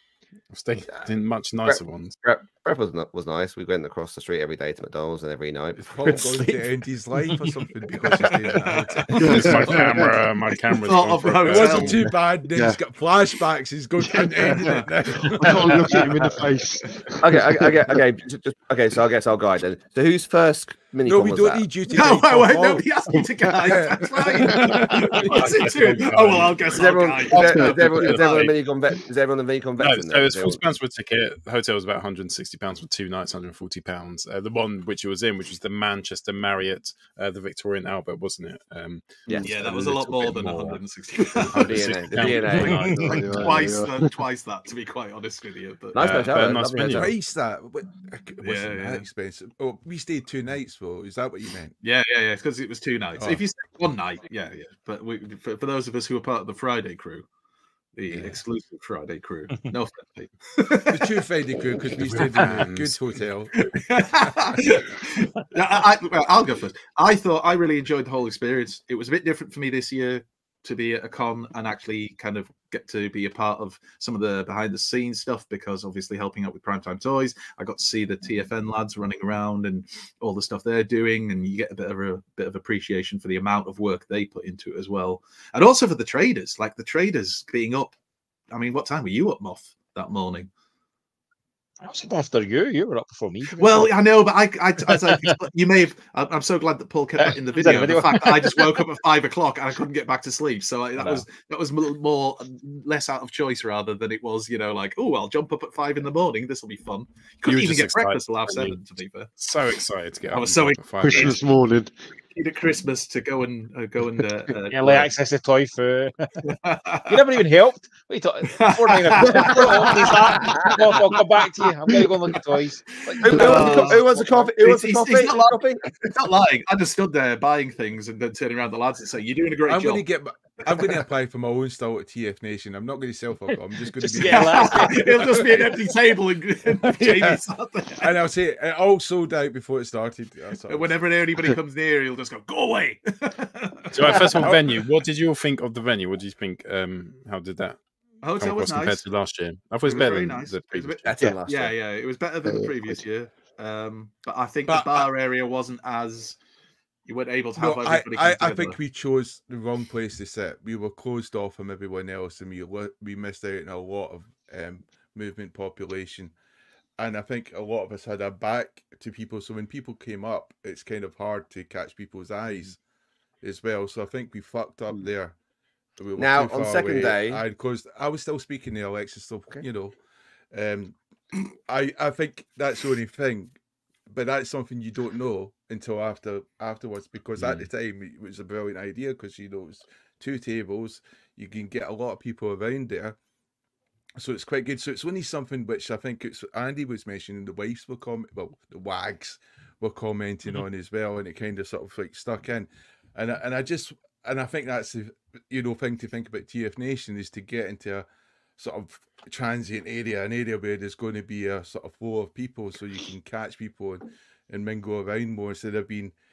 I've stayed in much nicer ones. Brett, Brett was n- was nice. We went across the street every day to McDonald's and every night before Paul we'd sleep. to end his life or something because he's staying at a hotel. It's my camera. My camera's Thought gone of for a how It wasn't too bad. Then Yeah. he's got flashbacks. He's going and ending it now. I can't look at him in the face. okay, okay, okay, okay, just, just- okay. So I guess I'll guide then. So who's first mini No, we don't that? need you to. No, guide wait, Paul wait, Paul. nobody asked me to guide. That's fine. What's it to? Oh, well, I'll guess Is I'll everyone, guide. is, everyone, is everyone a minicon vet? Is everyone a minicon No, veteran? so then? it was They forty all- pounds for a ticket. The hotel was about 160 pounds for two nights, 140 pounds. Uh, the one which it was in, which was the Manchester Marriott, uh, the Victoria and Albert, wasn't it? Um, Yes. Yeah, that was a lot more than more. 160 The DNA, DNA. Twice, that, twice that, to be quite honest with you. But Nice Uh, hotel, nice lovely venue. hotel. Price that. It wasn't Yeah, that yeah. expensive. Oh, we stayed two nights though. Is that what you meant? Yeah, yeah, yeah. Because it was two nights. Oh. If you stay one night, yeah, yeah. But we, for, for those of us who are part of the Friday crew, the Yeah. exclusive Friday crew, no offense, The true Friday crew because we stayed in a good hotel. Yeah, I, I, well, I'll go first. I thought I really enjoyed the whole experience. It was a bit different for me this year to be at a con and actually kind of get to be a part of some of the behind the scenes stuff because obviously helping out with Primetime Toys, I got to see the mm-hmm. TFN lads running around and all the stuff they're doing, and you get a bit of a bit of appreciation for the amount of work they put into it as well, and also for the traders, like the traders being up. I mean, what time were you up, Moth, that morning? I was up after you. You were up before me. Well. I know, but I, I, as I you may have. I- I'm so glad that Paul kept that in the Is video. The fact that I just woke up at five o'clock and I couldn't get back to sleep, so I, that No. was that was more less out of choice rather than it was, you know, like oh, I'll jump up at five in the morning. This will be fun. Couldn't were even just get breakfast till half seven. To be fair, so excited to get. up. I was so excited at five Christmas morning. Need at Christmas to go and uh, go and uh, uh, Early access to Toy Fu. you never even helped. What are you talking? Before nine o'clock. Before all these that, I'll, I'll come back to you. I'm going to go and look at toys. Like, Who, who, wants a who wants a coffee? Who wants a coffee? he's not It's not lying. I just stood there buying things and then turning around the lads and say, "You're doing a great I'm job." going to get. My- I'm going to apply for my own stall at TF Nation. I'm not going to self up. I'm just going Just to be. get. It'll just be an empty table and, and Jamie Yeah. And I'll say it all sold out before it started. That's whenever anybody comes near, he'll just go, "Go away." So, right, first of all, venue. What did you all think of the venue? What do you think? Um, how did that Hotel was across compared to last year? I thought it It was was better very than nice. the It was a previous. bit- Better Yeah. last Yeah, year. yeah, it was better than the previous year. Um, but I think But the bar area wasn't as you weren't able to have No, I, everybody. I, come I think we chose the wrong place to sit. We were closed off from everyone else, and we we missed out on a lot of um, movement population. And I think a lot of us had our back to people. So when people came up, it's kind of hard to catch people's eyes as well. So I think we fucked up there. We Now, on second away. day- I because I was still speaking to Alexis, so you know, um, I I think that's the only thing, but that's something you don't know until after afterwards. Because at the mm. time it was a brilliant idea because you know it was two tables, you can get a lot of people around there, so it's quite good. So it's only something which I think it's Andy was mentioning. The wives were comment, well, the wags were commenting mm-hmm. on as well, and it kind of sort of like stuck in. And I- and I just and I think that's the you know thing to think about TF Nation is to get into a sort of transient area, an area where there's going to be a sort of flow of people, so you can catch people and, and mingle around more instead of being